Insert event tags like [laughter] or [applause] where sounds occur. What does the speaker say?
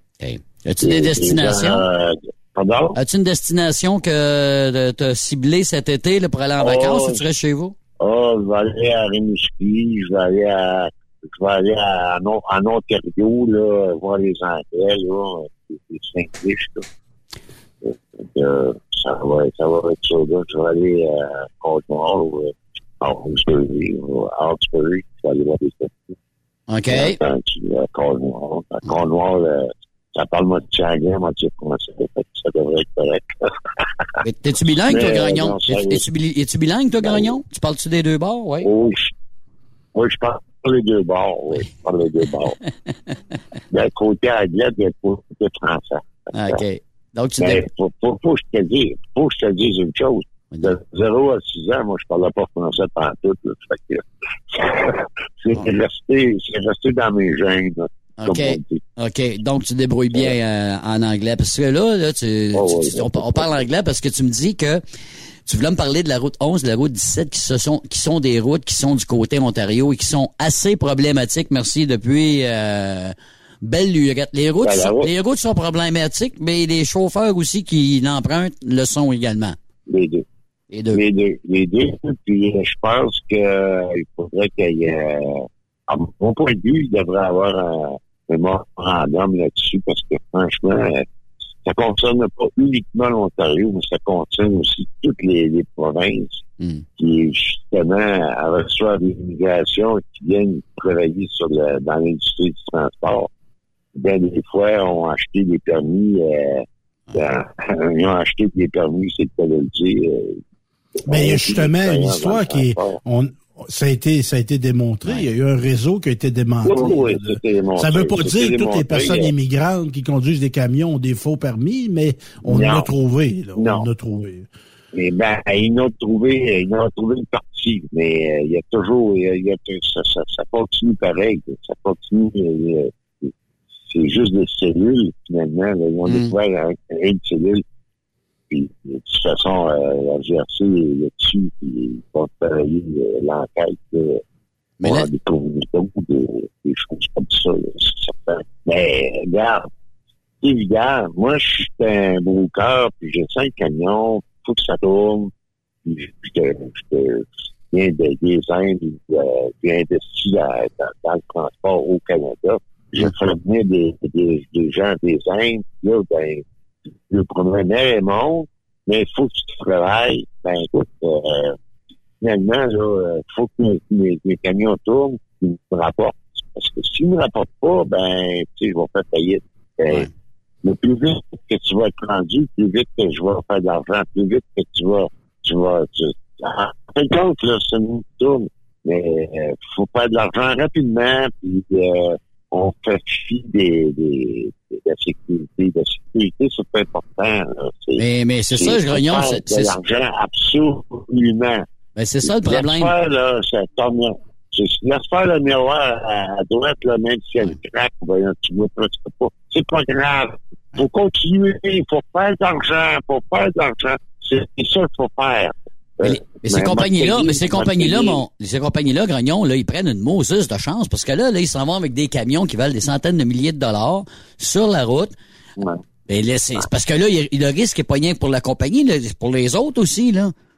As-tu des destinations? Euh, pardon? As-tu une destination que tu as ciblée cet été là, pour aller en Oh, vacances ou tu restes chez vous? Ah, je vais aller à Rimouski, je vais aller à, je vais aller à, en, Ontario, là, voir les Anglais, là, c'est c'est English, là. Euh, euh, ça va, ça va être ça, là. Je vais aller à Côte-Nord, euh, à Hawkesbury, à Hawkesbury, je vais aller voir des statues. OK. À Côte-Nord, à Côte-Nord, euh, ça parle moitié anglais, moitié français, ça devrait être correct. [laughs] Mais T'es-tu bilingue, toi, Mais, Gragnon? Es-tu bili- es-tu bilingue, toi, Gragnon? Tu parles-tu des deux bords? Oui. Oui, je, oui, je parle les deux bords, oui, je parle les deux bords. D'un [laughs] côté anglais, d'un côté français. OK. Donc, tu faut, faut, faut que je te dise, faut que je te dise une chose. De 0 à 6 ans, moi, je parlais pas français pendant tout, là. Fait que, [laughs] c'est resté, c'est resté dans mes gènes, là, OK. OK. Donc, tu débrouilles bien euh, en anglais. Parce que là, là tu, Oh, tu- tu- on, on parle anglais parce que tu me dis que tu voulais me parler de la route 11, de la route 17, qui, se sont, qui sont des routes qui sont du côté Ontario et qui sont assez problématiques, merci, depuis euh, belle lurette. Les routes, Ben, sont, route- les routes sont problématiques, mais les chauffeurs aussi qui l'empruntent le sont également. Les deux. Les deux. Les deux. Les deux. Puis euh, je pense que euh, faudrait qu'il y ait, euh, à mon point de vue, il devrait avoir un mémorandum là-dessus parce que franchement, ça concerne pas uniquement l'Ontario, mais ça concerne aussi toutes les, les provinces Hmm. qui, justement, reçoivent des immigrations qui viennent travailler sur le, dans l'industrie du transport. Bien des fois, ont acheté des permis, euh, dans- [laughs] ils ont acheté des permis, c'est de le dire, euh, Mais il y a ont justement été une expérience histoire dans le qui est, on, ça a été, ça a été démontré. Il y a eu un réseau qui a été. Oui, oui, démontré. Ça veut pas dire que toutes les personnes euh, immigrantes qui conduisent des camions ont des faux permis, mais on en a trouvé. Là, Non. On a trouvé. Mais ben, ils n'ont trouvé, ils ont trouvé une partie, mais euh, il y a toujours, il y a, il y a- ça, ça, ça continue pareil, ça continue. euh, c'est juste des cellules finalement. là. ils ont Mm. découvert un- une cellule. Puis, de toute façon, euh, la GRC est là-dessus, puis ils vont travailler euh, l'enquête là, Mais là- découvrir d'autres, des, des choses comme ça. là, c'est certain. Mais regarde, évident, moi je suis un broker, puis j'ai cinq camions, faut que ça tourne. Puis je je je viens de, des Indes, euh, j'ai investi dans, dans, dans le transport au Canada. J'ai fait venir des, des, des gens des Indes, là, ben, le problème est mon, mais il faut que tu travailles. Ben écoute, euh, finalement, là, euh, faut que mes, mes, mes camions tournent, qu'ils me rapportent. Parce que s'ils me rapportent pas, ben, tu sais, je vais faire faillite. Ben, Le plus vite que tu vas être rendu, plus vite que je vais faire de l'argent, plus vite que tu vas, tu vas, tu, en fin de compte, là, c'est une tourne. Mais, euh, faut faire de l'argent rapidement, puis, euh, on fait fi des, des, de la sécurité. La sécurité, c'est pas important. Mais, mais c'est ça, Grognon, faut c'est- l'argent absolument. ben, c'est ça le problème. Là, ça tombe, là. C'est- Laisse faire le miroir à, à droite, là, même si elle craque, ben, tu vois presque pas. C'est pas grave. Faut continuer, il faut faire de l'argent, faut faire de l'argent. C'est c'est ça qu'il faut faire. Mais, Euh, les- mais ces mais compagnies-là, mais ces compagnies-là, ces compagnies-là, Grognon, là, ils prennent une Moses de chance parce que là, là, ils s'en vont avec des camions qui valent des centaines de milliers de dollars sur la route. Ouais. Mais là, c'est c'est parce que là, il le risque est pas rien pour la compagnie, là, pour les autres aussi, là.